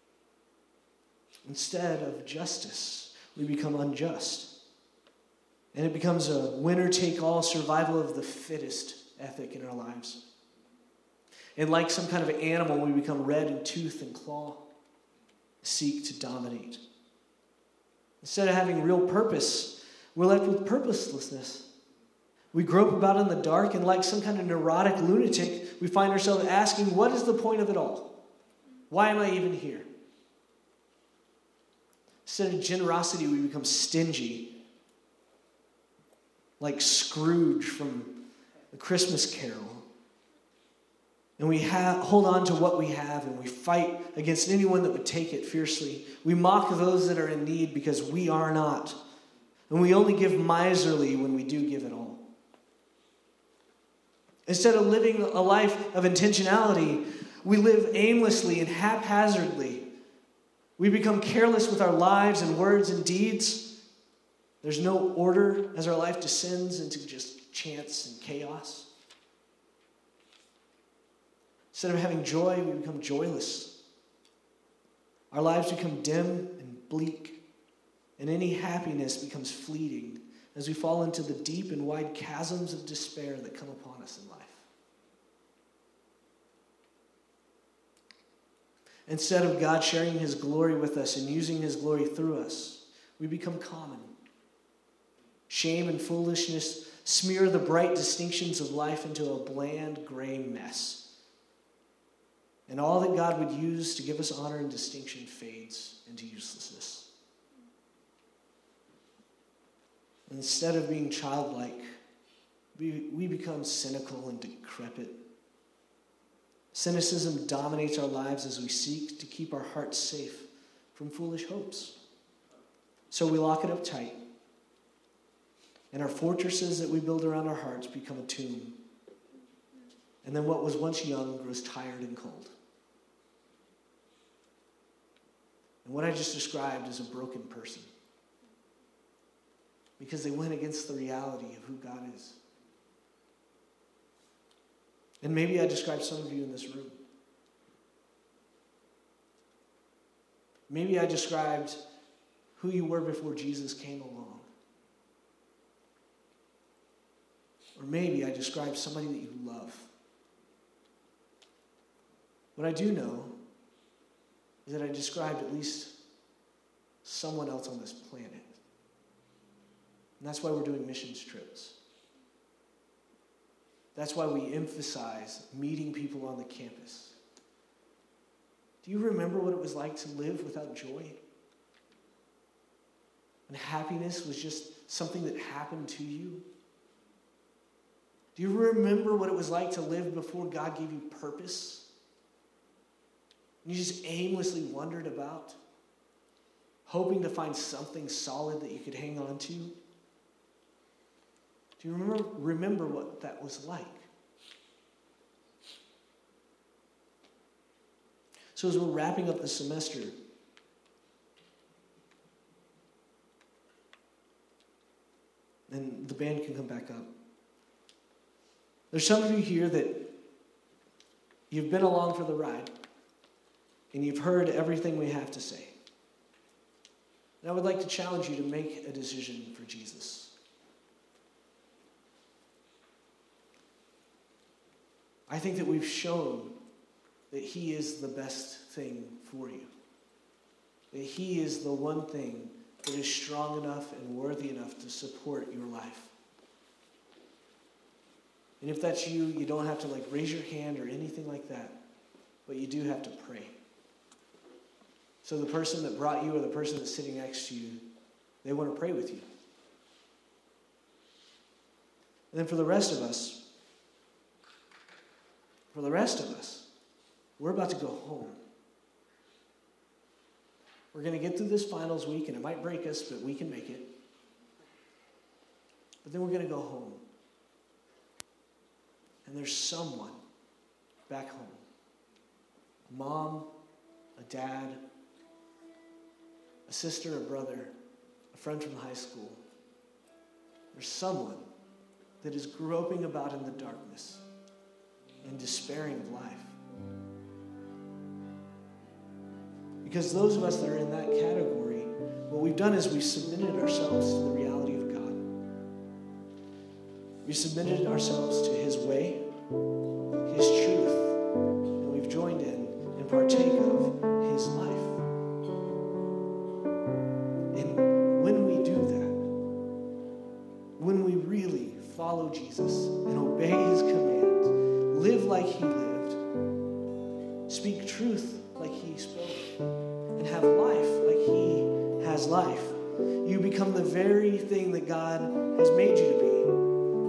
Instead of justice, we become unjust. And it becomes a winner take all survival of the fittest ethic in our lives. And like some kind of animal, we become red in tooth and claw, seek to dominate. Instead of having real purpose, we're left with purposelessness. We grope about in the dark, and like some kind of neurotic lunatic, we find ourselves asking, What is the point of it all? Why am I even here? Instead of generosity, we become stingy, like Scrooge from Christmas Carol. And we ha- hold on to what we have and we fight against anyone that would take it fiercely. We mock those that are in need because we are not. And we only give miserly when we do give it all. Instead of living a life of intentionality, we live aimlessly and haphazardly. We become careless with our lives and words and deeds. There's no order as our life descends into just chance and chaos. Instead of having joy, we become joyless. Our lives become dim and bleak, and any happiness becomes fleeting as we fall into the deep and wide chasms of despair that come upon us in life. Instead of God sharing his glory with us and using his glory through us, we become common. Shame and foolishness smear the bright distinctions of life into a bland gray mess. And all that God would use to give us honor and distinction fades into uselessness. Instead of being childlike, we, we become cynical and decrepit. Cynicism dominates our lives as we seek to keep our hearts safe from foolish hopes. So we lock it up tight. And our fortresses that we build around our hearts become a tomb. And then what was once young grows tired and cold. And what I just described is a broken person. Because they went against the reality of who God is. And maybe I described some of you in this room. Maybe I described who you were before Jesus came along. Or maybe I described somebody that you love. What I do know is that I described at least someone else on this planet. And that's why we're doing missions trips. That's why we emphasize meeting people on the campus. Do you remember what it was like to live without joy? And happiness was just something that happened to you? Do you remember what it was like to live before God gave you purpose? You just aimlessly wandered about, hoping to find something solid that you could hang on to? Do you remember, remember what that was like? So, as we're wrapping up the semester, and the band can come back up. There's some of you here that you've been along for the ride and you've heard everything we have to say. And I would like to challenge you to make a decision for Jesus. I think that we've shown that He is the best thing for you, that He is the one thing that is strong enough and worthy enough to support your life. And if that's you, you don't have to like raise your hand or anything like that, but you do have to pray. So the person that brought you or the person that's sitting next to you, they want to pray with you. And then for the rest of us, for the rest of us, we're about to go home. We're going to get through this finals week, and it might break us, but we can make it. But then we're going to go home. And there's someone back home a mom, a dad, a sister, a brother, a friend from high school. There's someone that is groping about in the darkness and despairing of life. Because those of us that are in that category, what we've done is we've submitted ourselves to the reality. We submitted ourselves to His way, His truth, and we've joined in and partake of His life. And when we do that, when we really follow Jesus and obey His commands, live like He lived, speak truth like He spoke, and have life like He has life, you become the very thing that God has made you to